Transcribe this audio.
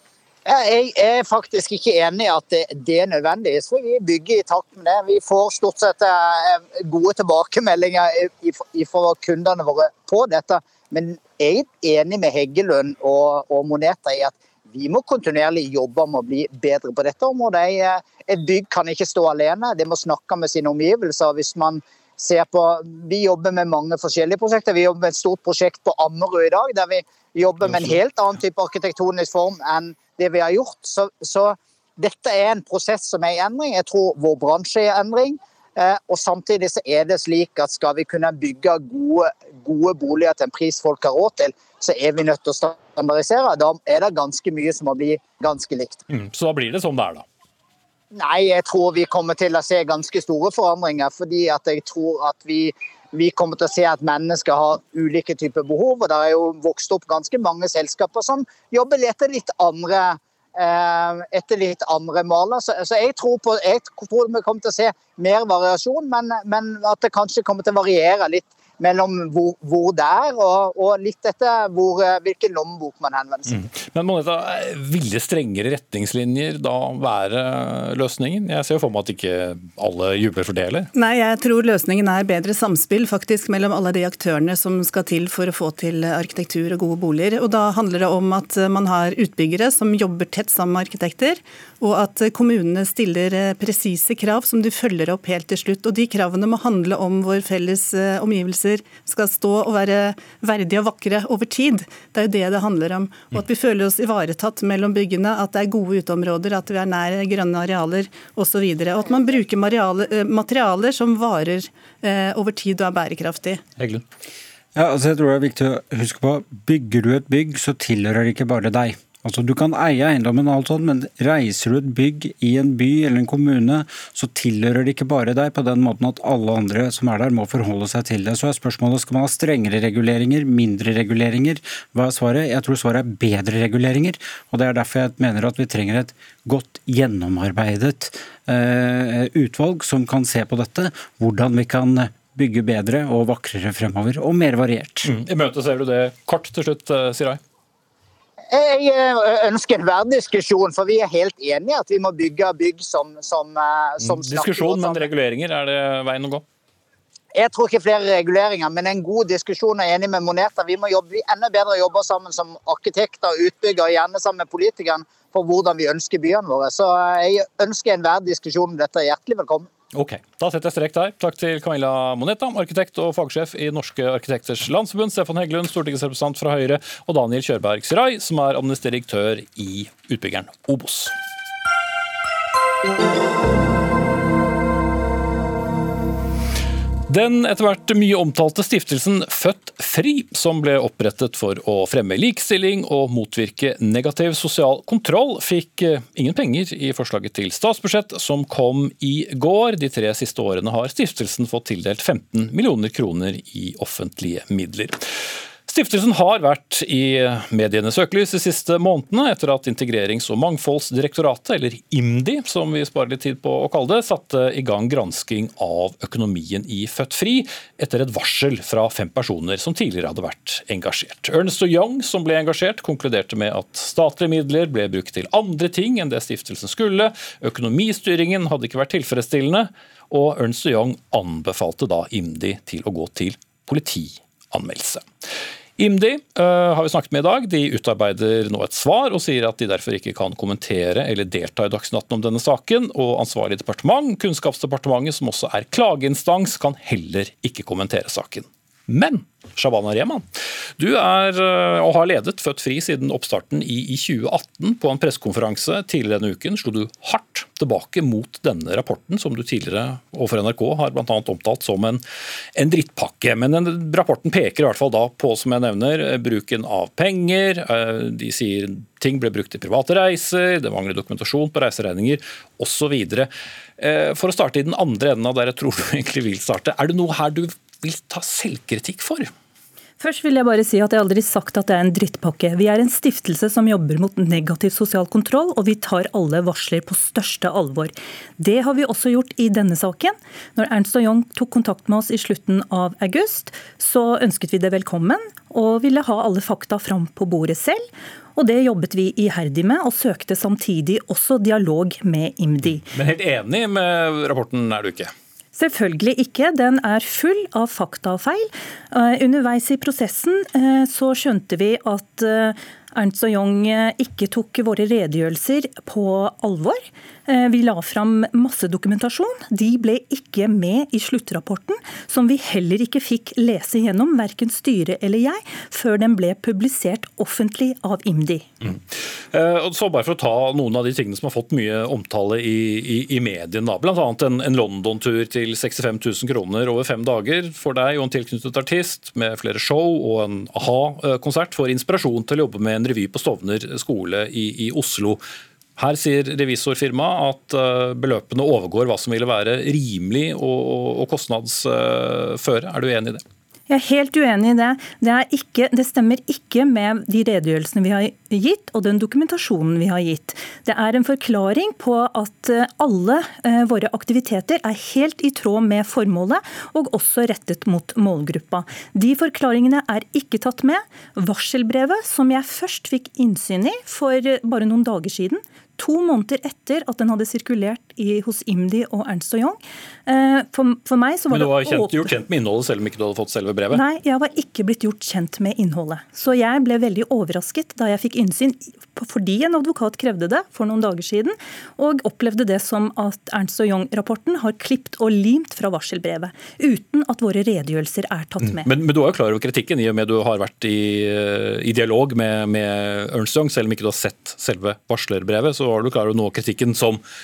Jeg er faktisk ikke enig i at det er nødvendig. Så vi bygger i takt med det. Vi får stort sett eh, gode tilbakemeldinger fra kundene våre på dette. Men jeg er enig med Heggelund og, og Moneta i at vi må kontinuerlig jobbe med å bli bedre på dette området. Eh, et bygg kan ikke stå alene, det må snakke med sine omgivelser. Hvis man ser på, Vi jobber med mange forskjellige prosjekter. Vi jobber med et stort prosjekt på Ammerud i dag, der vi jobber med en helt annen type arkitektonisk form enn det vi har gjort. Så, så, dette er en prosess som er i endring. Jeg tror vår bransje er i endring. Eh, og samtidig så er det slik at skal vi kunne bygge gode, gode boliger til en pris folk har råd til, så er vi nødt til å standardisere. Da er det ganske mye som må bli ganske likt. Mm, så da blir det som det er, da? Nei, jeg tror vi kommer til å se ganske store forandringer. Fordi at jeg tror at vi, vi kommer til å se at mennesker har ulike typer behov. og Det er jo vokst opp ganske mange selskaper som jobber etter litt andre eh, etter litt andre maler. Så, så jeg, tror på, jeg, tror vi kommer til å se mer variasjon, men, men at det kanskje kommer til å variere litt mellom hvor, hvor det er, og, og litt etter hvor, eh, hvilken lommebok man henvender seg mm. Men Moneta, ville strengere retningslinjer da være løsningen? Jeg ser jo for meg at ikke alle jubler for det, heller? Nei, jeg tror løsningen er bedre samspill faktisk mellom alle de aktørene som skal til for å få til arkitektur og gode boliger. Og Da handler det om at man har utbyggere som jobber tett sammen med arkitekter, og at kommunene stiller eh, presise krav som de følger opp helt til slutt. Og De kravene må handle om vår felles eh, omgivelser skal stå og være verdige og vakre over tid. Det er jo det det handler om. Og At vi føler oss ivaretatt mellom byggene, at det er gode uteområder, at vi er nær grønne arealer osv. Og, og at man bruker eh, materialer som varer eh, over tid og er bærekraftig. Ja, altså jeg tror det er viktig å huske på, Bygger du et bygg, så tilhører det ikke bare deg. Altså Du kan eie eiendommen, og alt sånt, men reiser du et bygg i en by eller en kommune, så tilhører det ikke bare deg på den måten at alle andre som er der må forholde seg til det. Så er spørsmålet skal man ha strengere reguleringer, mindre reguleringer. Hva er svaret? Jeg tror svaret er bedre reguleringer. og Det er derfor jeg mener at vi trenger et godt gjennomarbeidet eh, utvalg som kan se på dette. Hvordan vi kan bygge bedre og vakrere fremover, og mer variert. Mm. I møtet ser du det kort til slutt, eh, Sirai? Jeg eh, ønsker en verdiskusjon, for vi er helt enige at vi må bygge bygg som, som, eh, som Diskusjon, men reguleringer, er det veien å gå? Jeg tror ikke flere reguleringer, men en god diskusjon er enig med Moneta. Vi må jobbe enda bedre jobbe sammen som arkitekter utbyggere, gjerne sammen med politikerne, for hvordan vi ønsker byene våre. Så eh, jeg ønsker enhver diskusjon om dette. Hjertelig velkommen. Ok, Da setter jeg strek der. Takk til Camilla Moneta, arkitekt og fagsjef i Norske arkitekters landsforbund, Stefan Heggelund, stortingsrepresentant fra Høyre, og Daniel Kjørberg Sirai, som er administreriktør i utbyggeren Obos. Den etter hvert mye omtalte stiftelsen Født Fri, som ble opprettet for å fremme likestilling og motvirke negativ sosial kontroll, fikk eh, ingen penger i forslaget til statsbudsjett som kom i går. De tre siste årene har stiftelsen fått tildelt 15 millioner kroner i offentlige midler. Stiftelsen har vært i medienes søkelys de siste månedene etter at Integrerings- og mangfoldsdirektoratet, eller IMDi som vi sparer litt tid på å kalle det, satte i gang gransking av økonomien i Født Fri etter et varsel fra fem personer som tidligere hadde vært engasjert. Ernst Young, som ble engasjert, konkluderte med at statlige midler ble brukt til andre ting enn det stiftelsen skulle, økonomistyringen hadde ikke vært tilfredsstillende, og Ernst Young anbefalte da IMDi til å gå til politianmeldelse. IMDi uh, har vi snakket med i dag. De utarbeider nå et svar og sier at de derfor ikke kan kommentere eller delta i Dagsnytt om denne saken. Og ansvarlig departement, Kunnskapsdepartementet, som også er klageinstans, kan heller ikke kommentere saken. Men Shabana Rehman, du er eh, og har ledet Født Fri siden oppstarten i, i 2018. På en pressekonferanse tidligere denne uken slo du hardt tilbake mot denne rapporten, som du tidligere overfor NRK har blant annet omtalt som en, en drittpakke. Men den rapporten peker i hvert fall da på, som jeg nevner, bruken av penger. Eh, de sier ting ble brukt til private reiser, det mangler dokumentasjon på reiseregninger osv. Eh, for å starte i den andre enden av der jeg tror du egentlig vil starte, er det noe her du vil ta selvkritikk for? Først vil jeg bare si at jeg aldri sagt at det er en drittpakke. Vi er en stiftelse som jobber mot negativ sosial kontroll, og vi tar alle varsler på største alvor. Det har vi også gjort i denne saken. Når Ernst og Young tok kontakt med oss i slutten av august, så ønsket vi det velkommen, og ville ha alle fakta fram på bordet selv. Og det jobbet vi iherdig med, og søkte samtidig også dialog med IMDi. Men helt enig med rapporten er du ikke? Selvfølgelig ikke. Den er full av fakta og feil. underveis i prosessen eh, så skjønte vi at eh, Ernst og Young ikke tok våre redegjørelser på alvor. Eh, vi la fram masse dokumentasjon. De ble ikke med i sluttrapporten, som vi heller ikke fikk lese gjennom, verken styret eller jeg, før den ble publisert offentlig av IMDi. Mm. Eh, så bare for å ta noen av de tingene som har fått mye omtale i, i, i mediene, bl.a. en, en London-tur til 65 000 kroner over fem dager for deg og en tilknyttet artist, med flere show og en a-ha-konsert for inspirasjon til å jobbe med en revy på Stovner skole i, i Oslo. Her sier revisorfirmaet at eh, beløpene overgår hva som ville være rimelig og kostnadsføre. Er du enig i det? Jeg er helt uenig i det. Det, ikke, det, stemmer ikke med de redegjørelsene vi har gitt og den dokumentasjonen vi har gitt. Det er en forklaring på at eh, alle eh, våre aktiviteter er helt i tråd med formålet, og også rettet mot målgruppa. De forklaringene er ikke tatt med. Varselbrevet, som jeg først fikk innsyn i for bare noen dager siden, to måneder etter at den hadde sirkulert i, hos IMDi og Ernst og Young. Eh, for, for meg så var Men du var kjent, gjort kjent med innholdet selv om ikke du hadde fått selve brevet? Nei, jeg var ikke blitt gjort kjent med innholdet. Så jeg ble veldig overrasket da jeg fikk innsyn, fordi en advokat krevde det for noen dager siden, og opplevde det som at Ernst og Young-rapporten har klipt og limt fra varselbrevet, uten at våre redegjørelser er tatt mm. med. Men, men, du er jo klar over kritikken, i og med du har vært i, i dialog med, med Ernst Young, selv om ikke du har sett selve varslerbrevet. så var du klar over noe av kritikken som